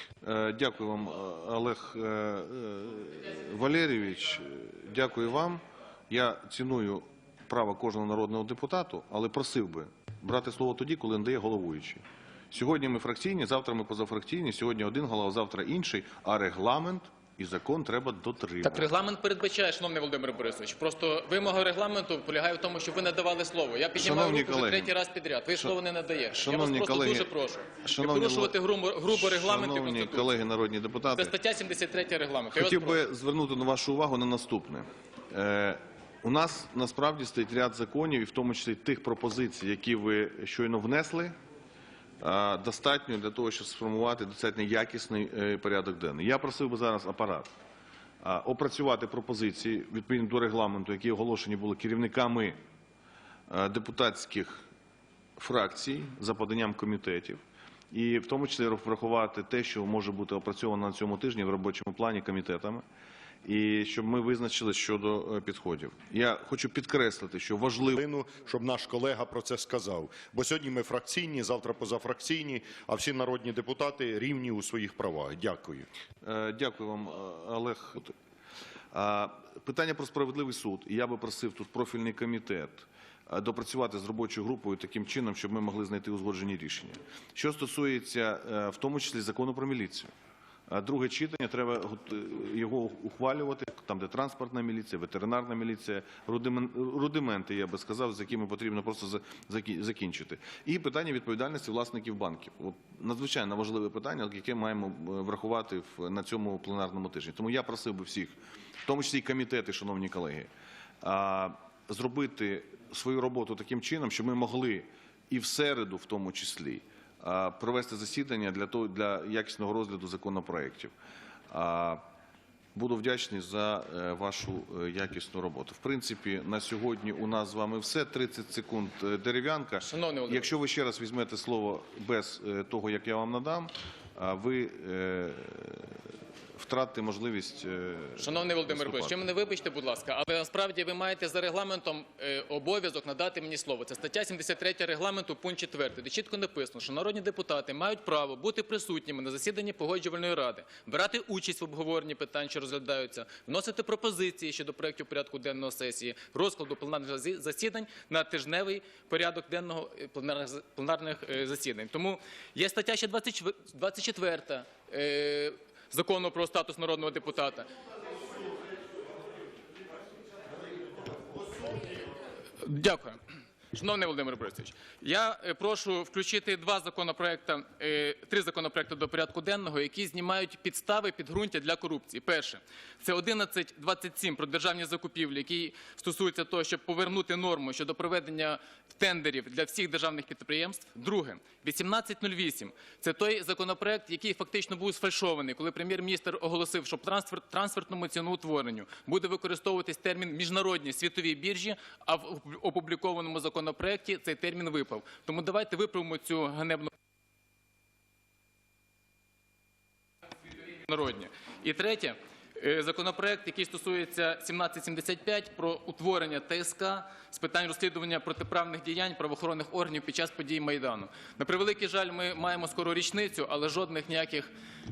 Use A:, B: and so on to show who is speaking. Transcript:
A: Е, Дякую вам, е, Олег е, Валерійович. Е, Дякую вам. Я ціную право кожного народного депутату, але просив би брати слово тоді, коли надає головуючий. Сьогодні ми фракційні, завтра ми позафракційні, сьогодні один голова, завтра інший, а регламент і закон треба дотримувати.
B: Так регламент передбачає, шановний Володимир Борисович. Просто вимога регламенту полягає в тому, щоб ви не давали слово. Я піднімаю
A: Шановні
B: руку вже третій раз підряд. Ви слово не надаєте.
A: шановні
B: Я вас просто
A: колеги,
B: дуже прошу. Не
A: шановні
B: порушувати грубо, грубо регламент і
A: Шановні
B: конституцію.
A: колеги народні депутати,
B: Це стаття 73 регламенту.
A: Хотів би звернути на вашу увагу на наступне. Е, у нас насправді стоїть ряд законів, і в тому числі тих пропозицій, які ви щойно внесли, е, достатньо для того, щоб сформувати достатньо якісний е, порядок денний. Я просив би зараз апарат опрацювати пропозиції відповідно до регламенту, які оголошені були керівниками депутатських фракцій за поданням комітетів, і в тому числі врахувати те, що може бути опрацьовано на цьому тижні в робочому плані комітетами, і щоб ми визначили щодо е, підходів. Я хочу підкреслити, що важливо.
C: щоб наш колега про це сказав. Бо сьогодні ми фракційні, завтра позафракційні, а всі народні депутати рівні у своїх правах. Дякую.
A: Е, Дякую вам, е, Олег. Питання про справедливий суд. Я би просив тут профільний комітет допрацювати з робочою групою таким чином, щоб ми могли знайти узгоджені рішення. Що стосується в тому числі закону про міліцію. Друге читання треба його ухвалювати, там де транспортна міліція, ветеринарна міліція, рудимен- рудименти, я би сказав, з якими потрібно просто за- закінчити. І питання відповідальності власників банків. От надзвичайно важливе питання, яке маємо е, врахувати на цьому пленарному тижні. Тому я просив би всіх, в тому числі і комітети, шановні колеги, зробити свою роботу таким чином, щоб ми могли і в середу, в тому числі, провести засідання для того для якісного розгляду законопроєктів. Буду вдячний за е, вашу е, якісну роботу. В принципі, на сьогодні у нас з вами все. 30 секунд е, дерев'янка. Якщо ви ще раз візьмете слово без того, як я вам надам, ви втратите можливість. е,
B: Шановний Володимир Борисович,
A: виступати.
B: мене вибачте, будь ласка, але насправді ви маєте за регламентом е, обов'язок надати мені слово. Це стаття 73 регламенту, пункт 4, де чітко написано, що народні депутати мають право бути присутніми на засіданні погоджувальної ради, брати участь в обговоренні питань, що розглядаються, вносити пропозиції щодо проєктів порядку денного сесії, розкладу пленарних засідань на тижневий порядок денного е, пленарних за- пленарних засідань. Тому є стаття ще 24 24 е, закону про статус народного депутата. Дякую. Шановний Володимир Борисович, я е, прошу включити два законопроекти, е, три законопроекти до порядку денного, які знімають підстави підґрунтя для корупції. Перше, це 1127 про державні закупівлі, який стосується того, щоб повернути норму щодо проведення тендерів для всіх державних підприємств. Друге, 1808 – це той законопроект, який фактично був сфальшований, коли прем'єр-міністр оголосив, що трансфер, трансфертному ціноутворенню буде використовуватись термін міжнародні світові біржі, а в опублікованому законопроекті цей термін випав. Тому давайте виправимо цю ганебну народні. І третє, е, законопроект, який стосується 1775 про утворення ТСК з питань розслідування протиправних діянь правоохоронних органів під час подій Майдану. На превеликий жаль, ми маємо скоро річницю, але жодних ніяких